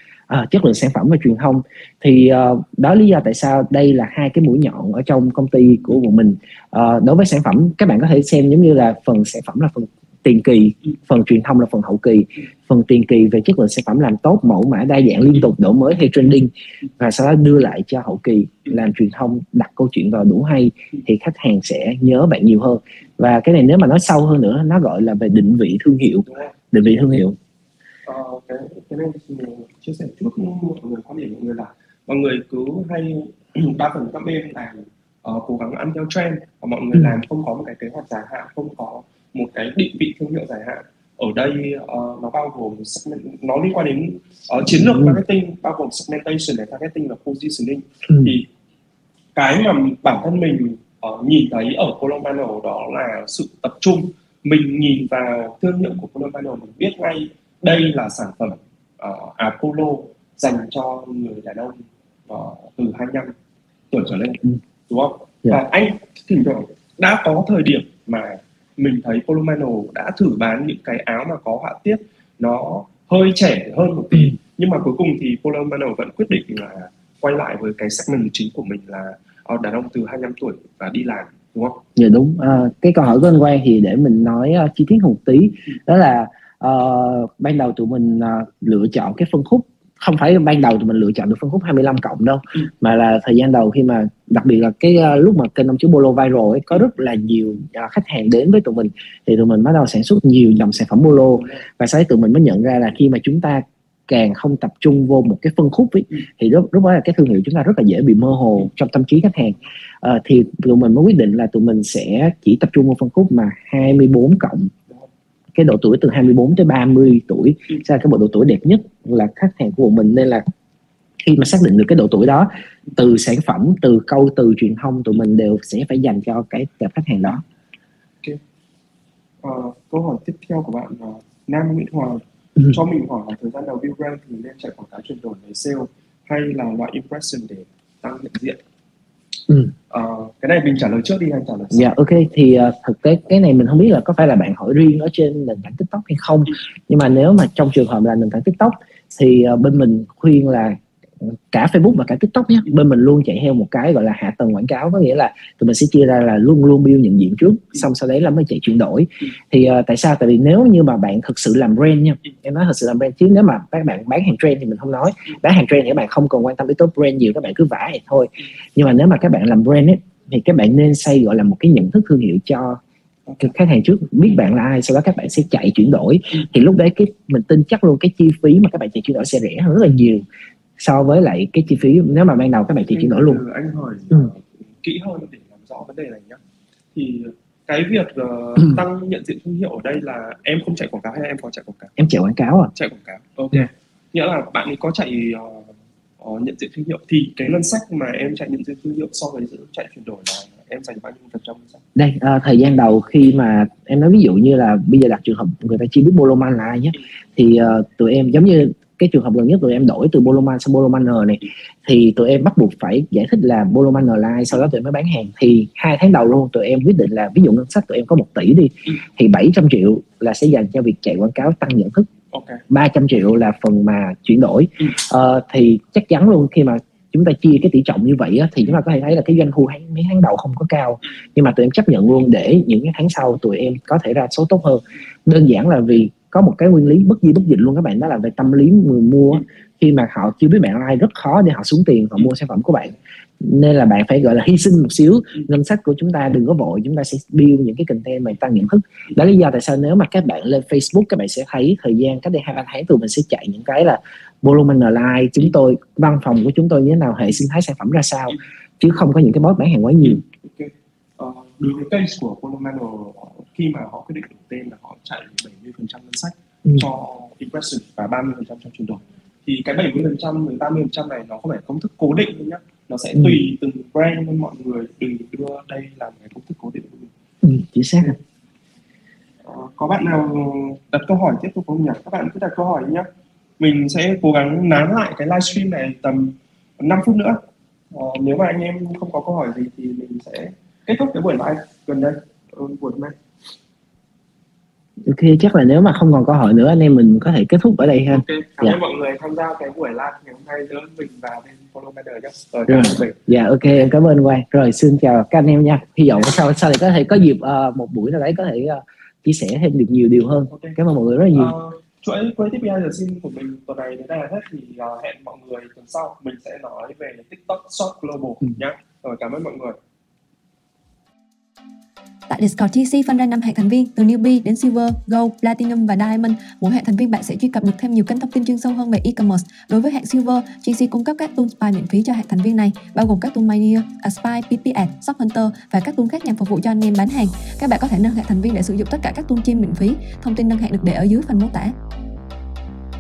À, chất lượng sản phẩm và truyền thông. Thì uh, đó lý do tại sao đây là hai cái mũi nhọn ở trong công ty của bọn mình. Uh, đối với sản phẩm các bạn có thể xem giống như là phần sản phẩm là phần tiền kỳ phần truyền thông là phần hậu kỳ. Phần tiền kỳ về chất lượng sản phẩm làm tốt mẫu mã đa dạng liên tục đổi mới hay trending. Và sau đó đưa lại cho hậu kỳ làm truyền thông đặt câu chuyện vào đủ hay thì khách hàng sẽ nhớ bạn nhiều hơn. Và cái này nếu mà nói sâu hơn nữa nó gọi là về định vị thương hiệu. Định vị thương hiệu. Ờ, cái cái này thì chia sẻ chút một người quan điểm mọi người là mọi người cứ hay đa phần các bên làm uh, cố gắng ăn theo trend và mọi người ừ. làm không có một cái kế hoạch dài hạn không có một cái định vị thương hiệu dài hạn ở đây uh, nó bao gồm segment, nó liên quan đến uh, chiến lược ừ. marketing bao gồm segmentation để targeting và positioning ừ. thì cái mà bản thân mình uh, nhìn thấy ở Colomano đó là sự tập trung mình nhìn vào thương hiệu của Colomano mình biết ngay đây là sản phẩm uh, Apollo dành cho người đàn ông uh, từ 25 tuổi trở lên ừ. đúng không? Yeah. Dạ. Và anh thỉnh thoảng đã có thời điểm mà mình thấy Polomano đã thử bán những cái áo mà có họa tiết nó hơi trẻ hơn một tí ừ. nhưng mà cuối cùng thì Polomano vẫn quyết định là quay lại với cái segment chính của mình là ờ, đàn ông từ 25 tuổi và đi làm đúng không? Dạ đúng. À, cái câu hỏi của anh Quang thì để mình nói uh, chi tiết một tí ừ. đó là uh, ban đầu tụi mình uh, lựa chọn cái phân khúc không phải ban đầu tụi mình lựa chọn được phân khúc 25 cộng đâu Ừ. mà là thời gian đầu khi mà đặc biệt là cái uh, lúc mà kênh ông chú Bolo viral ấy có rất là nhiều uh, khách hàng đến với tụi mình thì tụi mình bắt đầu sản xuất nhiều dòng sản phẩm Bolo và sau đấy tụi mình mới nhận ra là khi mà chúng ta càng không tập trung vô một cái phân khúc ấy, Ừ. thì lúc lúc đó là cái thương hiệu chúng ta rất là dễ bị mơ hồ trong tâm trí khách hàng Ờ, thì tụi mình mới quyết định là tụi mình sẽ chỉ tập trung vào phân khúc mà 24 cộng cái độ tuổi từ 24 tới 30 tuổi Ừ. sẽ là cái bộ độ tuổi đẹp nhất là khách hàng của mình. Nên là khi mà xác định được cái độ tuổi đó từ sản phẩm từ câu từ truyền thông tụi mình đều sẽ phải dành cho cái tệp khách hàng đó. Ờ, câu hỏi tiếp theo của bạn là Nam Nguyễn Hòa Ừ. cho mình hỏi là thời gian đầu build brand thì nên chạy quảng cáo chuyển đổi để sale hay là loại impression để tăng nhận diện Ừ. Ờ, cái này mình trả lời trước đi hay trả lời sau? Dạ ok thì uh, thực tế cái này mình không biết là có phải là bạn hỏi riêng ở trên nền tảng TikTok hay không nhưng mà nếu mà trong trường hợp là nền tảng TikTok thì uh, bên mình khuyên là cả Facebook và cả TikTok nhé bên mình luôn chạy theo một cái gọi là hạ tầng quảng cáo có nghĩa là tụi mình sẽ chia ra là luôn luôn build nhận diện trước xong sau đấy là mới chạy chuyển đổi. Thì uh, tại sao? Tại vì nếu như mà bạn thực sự làm brand nha em nói thật sự làm brand chứ nếu mà các bạn bán hàng trend thì mình không nói. Bán hàng trend thì các bạn không cần quan tâm đến top brand nhiều các bạn cứ vả vậy thôi. Nhưng mà nếu mà các bạn làm brand ấy thì các bạn nên xây gọi là một cái nhận thức thương hiệu cho khách hàng trước biết bạn là ai sau đó các bạn sẽ chạy chuyển đổi. Thì lúc đấy cái mình tin chắc luôn cái chi phí mà các bạn chạy chuyển đổi sẽ rẻ hơn rất là nhiều so với lại cái chi phí nếu mà ban đầu các bạn chạy chuyển đổi luôn. Anh hỏi Ừ. kỹ hơn để làm rõ vấn đề này nhé thì cái việc Ừ. tăng nhận diện thương hiệu ở đây là em không chạy quảng cáo hay em có chạy quảng cáo? Em chạy quảng cáo à. Chạy quảng cáo. Ok. Ừ. nghĩa là bạn ấy có chạy ờ, ờ, nhận diện thương hiệu. Thì cái ngân sách mà em chạy nhận diện thương hiệu so với giữa chạy chuyển đổi là em dành bao nhiêu phần trăm ngân sách? Đây à, thời gian đầu khi mà em nói ví dụ như là bây giờ đặt trường hợp người ta chỉ biết Boloman là ai nhé thì uh, tụi em giống như cái trường hợp gần nhất tụi em đổi từ Boloman sang Boloman này thì tụi em bắt buộc phải giải thích là Boloman là ai sau đó tụi em mới bán hàng. Thì hai tháng đầu luôn tụi em quyết định là ví dụ ngân sách tụi em có một tỷ đi thì 700 triệu là sẽ dành cho việc chạy quảng cáo tăng nhận thức. Ok. 300 triệu là phần mà chuyển đổi. Ừ. Ờ, thì chắc chắn luôn khi mà chúng ta chia cái tỷ trọng như vậy á, thì chúng ta có thể thấy là cái doanh thu tháng mấy tháng đầu không có cao. Nhưng mà tụi em chấp nhận luôn để những cái tháng sau tụi em có thể ra số tốt hơn. Đơn giản là vì có một cái nguyên lý bất di bất dịch luôn các bạn đó là về tâm lý người mua á. khi mà họ chưa biết bạn ai rất khó để họ xuống tiền họ mua sản phẩm của bạn. Nên là bạn phải gọi là hy sinh một xíu. Ngân sách của chúng ta đừng có vội chúng ta sẽ build những cái content mà tăng nhận thức. Đó là lý do tại sao nếu mà các bạn lên Facebook các bạn sẽ thấy thời gian cách đây hai ba tháng tụi mình sẽ chạy những cái là Volumen Online chúng tôi văn phòng của chúng tôi như thế nào hệ sinh thái sản phẩm ra sao. Chứ không có những cái bot bán hàng quá nhiều đối với case của Polomano khi mà họ quyết định đổi tên là họ chạy 70% ngân sách Ừ. cho impression và 30% cho chuyển đổi thì cái 70% với 30% này nó không phải công thức cố định đâu nhá. Nó sẽ Ừ. tùy từng brand nên mọi người đừng đưa đây làm cái công thức cố định của mình. Ừ, chính xác Ờ, có bạn nào đặt câu hỏi tiếp tục không nhỉ? Các bạn cứ đặt câu hỏi nhé mình sẽ cố gắng nán lại cái livestream này tầm 5 phút nữa. Ờ, nếu mà anh em không có câu hỏi gì thì mình sẽ kết thúc cái buổi live gần đây ừ, buổi hôm nay ok chắc là nếu mà không còn câu hỏi nữa anh em mình có thể kết thúc ở đây ha Ok, cảm Dạ. ơn mọi người tham gia cái buổi live ngày hôm nay giữa mình và bên Follow Matter nhé. Rồi, mình. dạ ok em cảm ơn quang rồi xin chào các anh em nha hy vọng sau sau này có thể có dịp ờ, một buổi nào đấy có thể ờ, chia sẻ thêm được nhiều điều hơn Ok. cảm ơn mọi người rất là nhiều Ờ, chuỗi quay tiếp giờ xin của mình tuần này đến đây là hết thì ờ, hẹn mọi người tuần sau mình sẽ nói về TikTok Shop Global Ừ. nhé. Rồi cảm ơn mọi người. Tại Discord TC phân ra 5 hệ thành viên từ newbie đến silver, gold, platinum và diamond. Mỗi hệ thành viên bạn sẽ truy cập được thêm nhiều kênh thông tin chuyên sâu hơn về e-commerce. Đối với hạng silver, TC cung cấp các tool spy miễn phí cho hệ thành viên này, bao gồm các tool Miner, spy, PP Ad, Shop Hunter và các tool khác nhằm phục vụ cho anh em bán hàng. Các bạn có thể nâng hệ thành viên để sử dụng tất cả các tool chim miễn phí. Thông tin nâng hạng được để ở dưới phần mô tả.